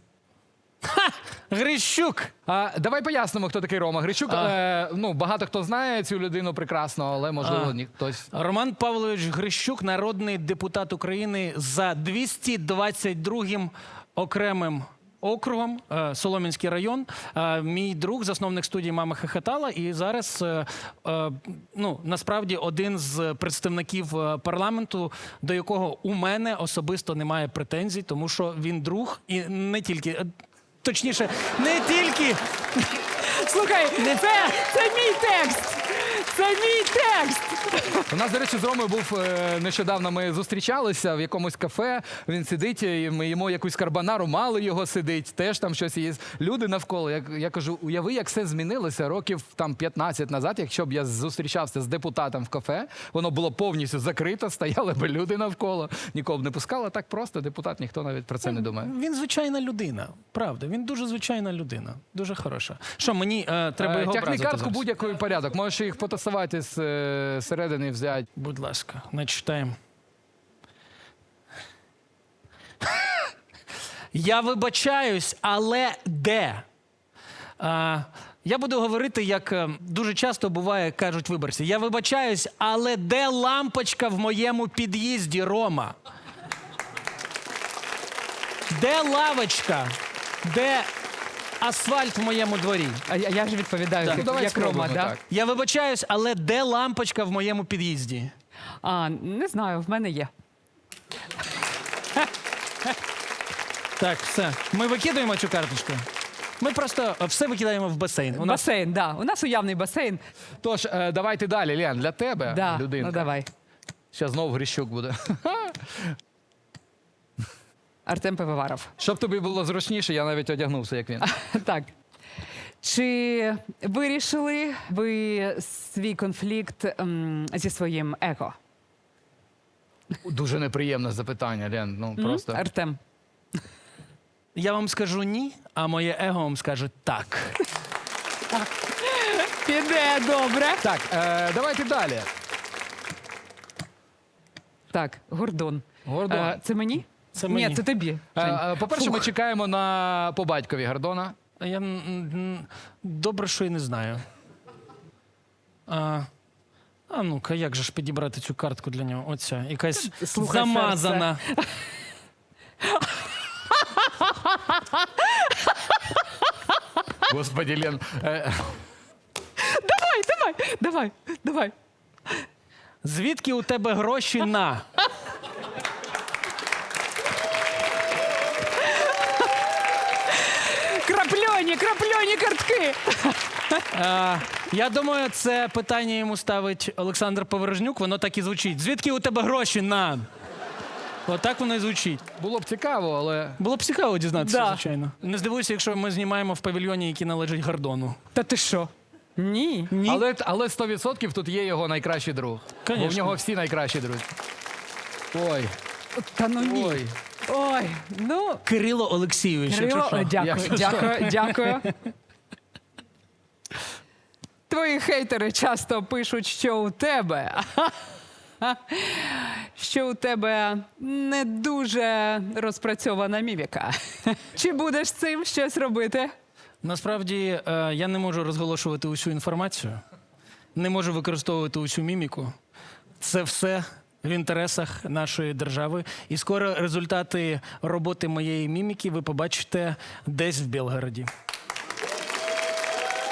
Грищук. А, давай пояснимо, хто такий Рома Грищук. Е, ну, багато хто знає цю людину прекрасно, але можливо А. ні хтось. Роман Павлович Грищук, народний депутат України за 222 окремим округом, е, Солом'янський район. Е, Мій друг, засновник студії Мама Хохотала, і зараз е, е, ну, насправді один з представників е, парламенту, до якого у мене особисто немає претензій, тому що він друг і не тільки. Точніше, не тільки слухай, це, це мій текст! Це мій текст! У нас, до речі, з Ромою був е, нещодавно. Ми зустрічалися в якомусь кафе. Він сидить, і ми їмо якусь карбонару, мало його сидить, теж там щось є. Люди навколо. Я, я кажу, уяви, як все змінилося років там 15 назад. Якщо б я зустрічався з депутатом в кафе, воно було повністю закрито, стояли б люди навколо, нікого б не пускало. Так просто депутат, ніхто навіть про це не думає. Він звичайна людина. Правда, він дуже звичайна людина. Дуже хороша. Що мені е, треба Е, його Тягни образити картку зараз? будь-який порядок. Можеш їх потасувати з е, середини взяти. Будь ласка, начитаємо. Я вибачаюсь, але де? А, я буду говорити, як е, дуже часто буває, кажуть виборці. Я вибачаюсь, але де лампочка в моєму під'їзді, Рома? Де лавочка? Де асфальт в моєму дворі? А я, я ж відповідаю, Так. як, Ну, давай як Рома, спробуємо да? так. Я вибачаюсь, але де лампочка в моєму під'їзді? А, не знаю, в мене є. Так, все. Ми викидаємо цю карточку. Ми просто е, все викидаємо в басейн. У нас Басейн, да. У нас уявний басейн. Тож, е, давайте далі, Лен, для тебе, Да. людинка. Ну давай. Зараз знову Грищук буде. Артем Пивоваров. Щоб тобі було зручніше, я навіть одягнувся, як він. Так. Чи вирішили ви свій конфлікт ем, зі своїм его? Дуже неприємне запитання, Лен. Ну просто. Артем. я вам скажу ні, а моє его вам скаже так. Піде добре. Так, е, давайте далі. Так, Гордон. Гордон. Е, це мені? Це мені. Ні, це тобі. По-перше, ми чекаємо на по батькові Гордона. Я добре, що і не знаю. А, а ну-ка, як же ж підібрати цю картку для нього? Оця, якась Слухай, замазана. Господи, Лен. е, Давай, давай, давай, давай. Звідки у тебе гроші на? Крапльоні, крапльоні картки. А, я думаю, це питання йому ставить Олександр Поворожнюк. Воно так і звучить. Звідки у тебе гроші на? Отак воно і звучить. Було б цікаво, але Було б цікаво дізнатися, Да. звичайно. Не здивуюся, якщо ми знімаємо в павільйоні, який належить Гордону. Та ти що? Ні. Ні. Але, але 100% тут є його найкращий друг. Бо в Конечно. нього всі найкращі друзі. Ой, Та ну ні. ой. Ой, ну. Кирило Олексійович. Кирило, якщо що. дякую, Якщо дякую, дякую. Твої хейтери часто пишуть, що у тебе. Що у тебе не дуже розпрацьована міміка. Чи будеш з цим щось робити? Насправді е, я не можу розголошувати усю інформацію, не можу використовувати усю міміку. Це все в інтересах нашої держави. І скоро результати роботи моєї міміки ви побачите десь в Білгороді.